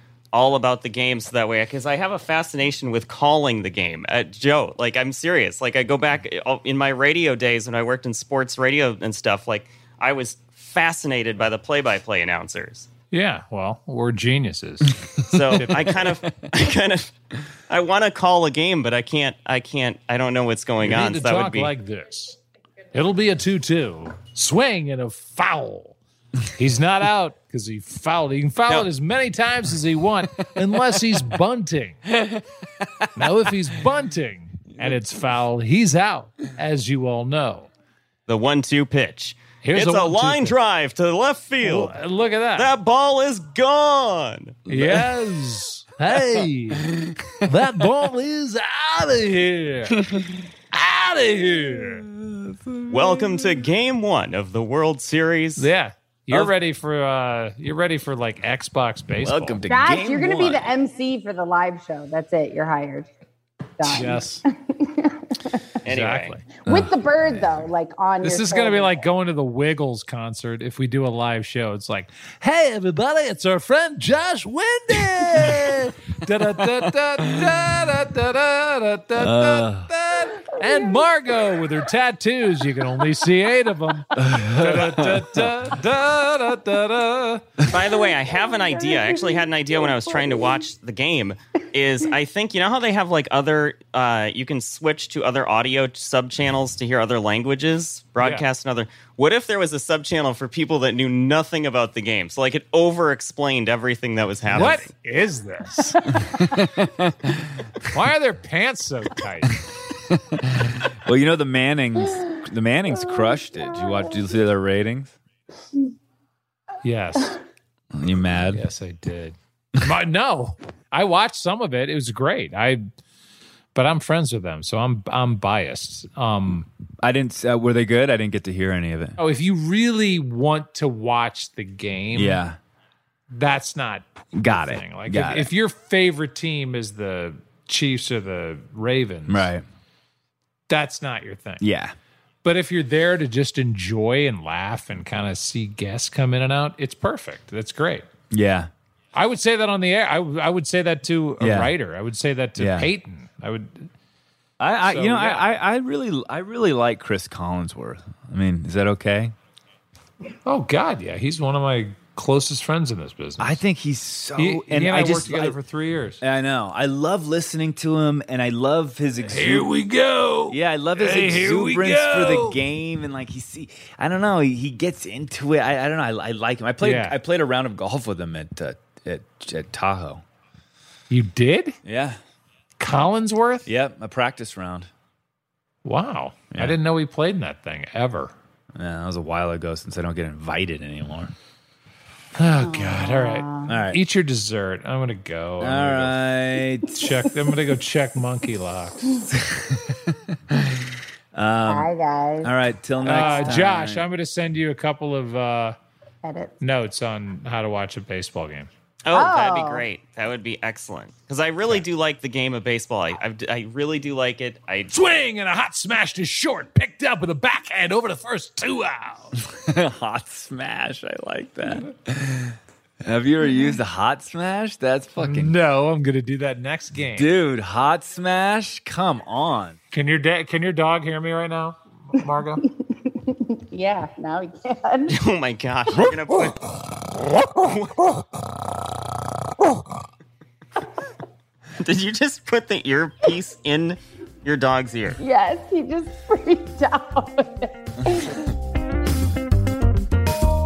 all about the games that way because I have a fascination with calling the game. Uh, Joe, like I'm serious. Like I go back uh, in my radio days when I worked in sports radio and stuff. Like I was fascinated by the play-by-play announcers. Yeah, well, we're geniuses. So I kind of, I kind of, I want to call a game, but I can't. I can't. I don't know what's going You on. need to so that would talk be. like this. It'll be a two-two swing and a foul. He's not out because he fouled. He can foul No. it as many times as he wants, unless he's bunting. now, if he's bunting and it's foul, he's out, as you all know. the one-two pitch. Here's a it's a, one-two line pitch. drive to the left field. Well, Uh, Look at that. That ball is gone. Yes. Hey, that ball is out of here. Out of here. Welcome to game one of the World Series. Yeah. You're Of- ready for uh you're ready for like Xbox baseball. Welcome to Josh, game you're going to be one. the MC for the live show. That's it. You're hired. Done. Yes. Anyway, Exactly. Oh, With the bird though, like on This your is going to be shoulder. like going to the Wiggles concert if we do a live show. It's like, hey, everybody, it's our friend Josh Winder. And Margot with her tattoos. You can only see eight of them. By the way, I have an idea. I actually had an idea when I was trying to watch the game. Is I think you know how they have like other uh, you can switch to other audio sub channels to hear other languages broadcast another. What if there was a sub channel for people that knew nothing about the game? So like it over explained everything that was happening. What is this? Why are their pants so tight? Well, you know the Mannings. The Mannings crushed it. Did you watch? Did you see their ratings? Yes. You mad? Yes, I did. My, no, I watched some of it. It was great. I, but I'm friends with them, so I'm I'm biased. Um, I didn't. Uh, were they good? I didn't get to hear any of it. oh, if you really want to watch the game, Yeah, that's not got the it. thing. Like got if, if your favorite team is the Chiefs or the Ravens, it. right. That's not your thing. Yeah, But if you're there to just enjoy and laugh and kind of see guests come in and out, it's perfect. That's great. yeah. I would say that on the air. I, w- I would say that to a Yeah. writer. I would say that to Yeah. Peyton. I would. I, I So, you know, yeah. I, I, I really, I really like Chris Collinsworth. I mean, is that okay? Oh God, yeah, he's one of my closest friends in this business. I think he's so. he, he and I, worked just, together I, for three years. I know. I love listening to him, and I love his exuberance. we go. Yeah, I love his Hey, here we exuberance for the go. game, and like he see, I don't know, he, he gets into it. I, I don't know, I, I like him. I played, Yeah. I played a round of golf with him at uh, at, at Tahoe. You did, Yeah, Collinsworth. yep, a practice round. Wow, I didn't know he played in that thing ever. Yeah, that was a while ago since I don't get invited anymore. Oh God! All right, All right, eat your dessert. I'm gonna go. I'm all gonna go right. Check. I'm gonna go check monkey locks. um, Hi guys. All right, till Uh, next time. Josh, I'm gonna send you a couple of uh, Edits. notes on how to watch a baseball game. Oh, that'd Oh. be great. That would be excellent. Because I really do like the game of baseball. I, I've- I really do like it. I Swing and a hot smash to short, picked up with a backhand over the first two outs. hot smash, I like that. Have you ever used a hot smash? That's fucking No, I'm gonna do that next game. dude. Hot smash, come on. Can your da- can your dog hear me right now, Margo? Yeah, now we can. oh my gosh, we're gonna put Did you just put the earpiece in your dog's ear? yes, he just freaked out.